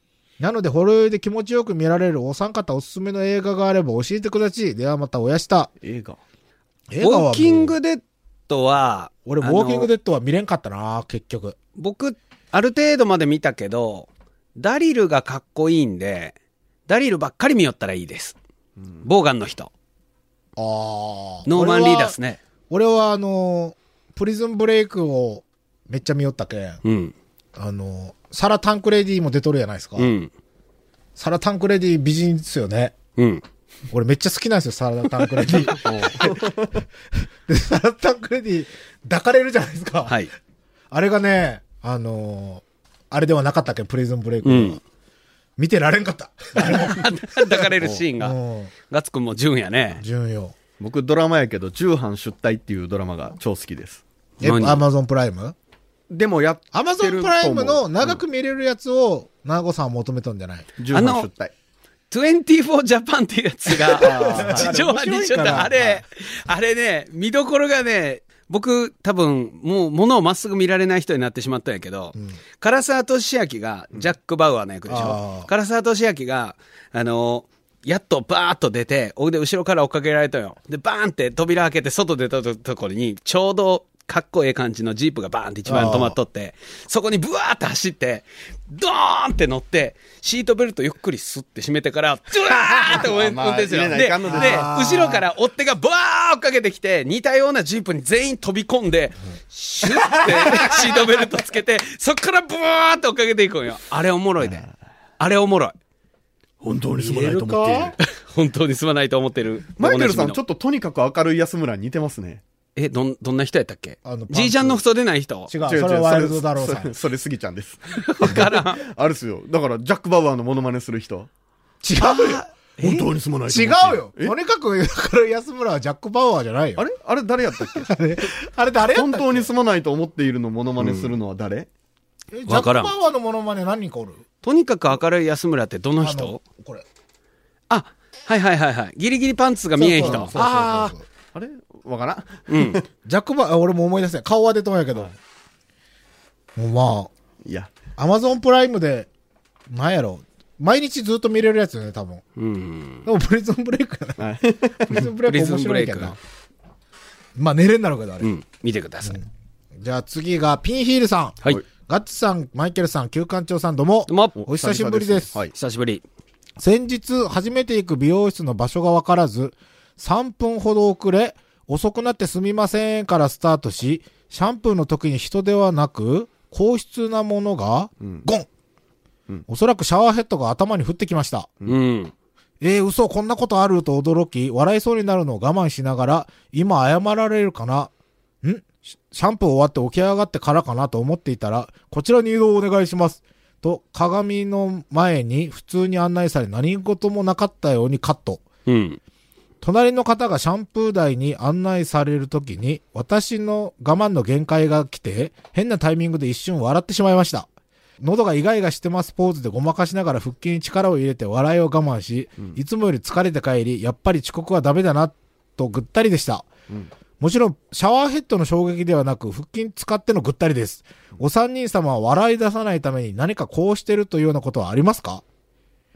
なので、ほろ酔いで気持ちよく見られるお三方おすすめの映画があれば教えてくだち。ではまたおやした。映画。映ウ画はもォうーキングデッドは、俺、ウォーキングッド。デッドは見れんかったな、結局。僕、ある程度まで見たけど、ダリルがかっこいいんで、ダリルばっかり見よったらいいです。ボーガンの人。ああ。ノーマンリーダーですね。俺は。俺はあのープリズンブレイクをめっちゃ見よったけん、うん。あの、サラ・タンクレディも出とるやないですか。うん。サラ・タンクレディ美人ですよね。うん。俺めっちゃ好きなんですよ、サラ・タンクレデ ィ。 で、サラ・タンクレディ抱かれるじゃないですか。はい。あれがね、あのーあれではなかったっけ、プリズンブレイクうは、ん。見てられんかった。抱かれるシーンうが。ん。ガッツくんも純やね。純よ。僕ドラマやけど、重版出退っていうドラマが超好きです。え、何アマゾンプライムでもやっアマゾてるンとプ思うライムの長く見れるやつを、長子さんは求めとんじゃない重あ版の出退。 24ジャパンっていうやつが、地上波に面白いちょかっとらあれ、あれね、見どころがね、僕多分もう物をまっすぐ見られない人になってしまったんやけど、唐沢俊明がジャック・バウアーの役でしあょー。唐沢俊明が、あの、やっとバーッと出て、おいで後ろから追っかけられたよ。で、バーンって扉開けて外出たところに、ちょうどかっこええ感じのジープがバーンって一番止まっとって、そこにブワーって走って、ドーンって乗って、シートベルトゆっくりスッて締めてから、ドワーって運まあ転するよ。入れで、なでいかんのです後ろから追っ手がブワー追っかけてきて、似たようなジープに全員飛び込んで、シュッて シートベルトつけて、そっからブワーって追っかけていくんよ。あれおもろいで。あれおもろい。本当にす見れるか 本当にすまないと思ってる。マイケルさん、ちょょっととにかく明るい安村に似てますね。え、どん、どんな人やったっけあのパンツじいちゃんの太でない人違う、それはワイルドだろうそされ、ん。それ、スギちゃんです。わから ん。あるっすよ。だから、ジャック・バウアーのモノマネする人。違うよ本当にすまない違うよとにかく、だから安村はジャック・バウアーじゃないよ。あれあれ誰やったっけあれあれ誰やっ本たっ当にすまないと思っているのモノマネするのは誰けえジャッわク・かバらウんアーのモノマネ何人かおるとにかく明るい安村ってどのあ人これ。あはいはいはいはい。ギリギリパンツが見えん人。そうそうそうそうああ。あれわからん。うん。ジャック・バウアー、俺も思い出せん。顔は出とんやけど。もいや、うまあ、アマゾンプライムで、なんやろ。毎日ずっと見れるやつよね、多分。うん。でもプリズンブレイクやはいな。プリズンブレイク面白いけどなプ。まあ寝れんなるけど、あれう。ん。見てください。じゃあ次がピンヒールさん。はい。ガッツさん、マイケルさん、旧館長さん、どうも。どうもお久しぶりです。はい。久しぶり。先日、初めて行く美容室の場所がわからず、3分ほど遅れ、遅くなってすみませんからスタートし、シャンプーの時に人ではなく、硬質なものが、ゴン、おそらくシャワーヘッドが頭に降ってきました。うん。えー、嘘、こんなことあると驚き、笑いそうになるのを我慢しながら、今謝られるかな。んシシャンプー終わって起き上がってからかなと思っていたら、こちらに誘導をお願いします。と、鏡の前に普通に案内され何事もなかったようにカット。うん。隣の方がシャンプー台に案内されるときに、私の我慢の限界が来て、変なタイミングで一瞬笑ってしまいました。喉がイガイガしてますポーズでごまかしながら腹筋に力を入れて笑いを我慢し、いつもより疲れて帰り、やっぱり遅刻はダメだな、とぐったりでした。もちろん、シャワーヘッドの衝撃ではなく、腹筋使ってのぐったりです。お三人様は笑い出さないために何かこうしてるというようなことはありますか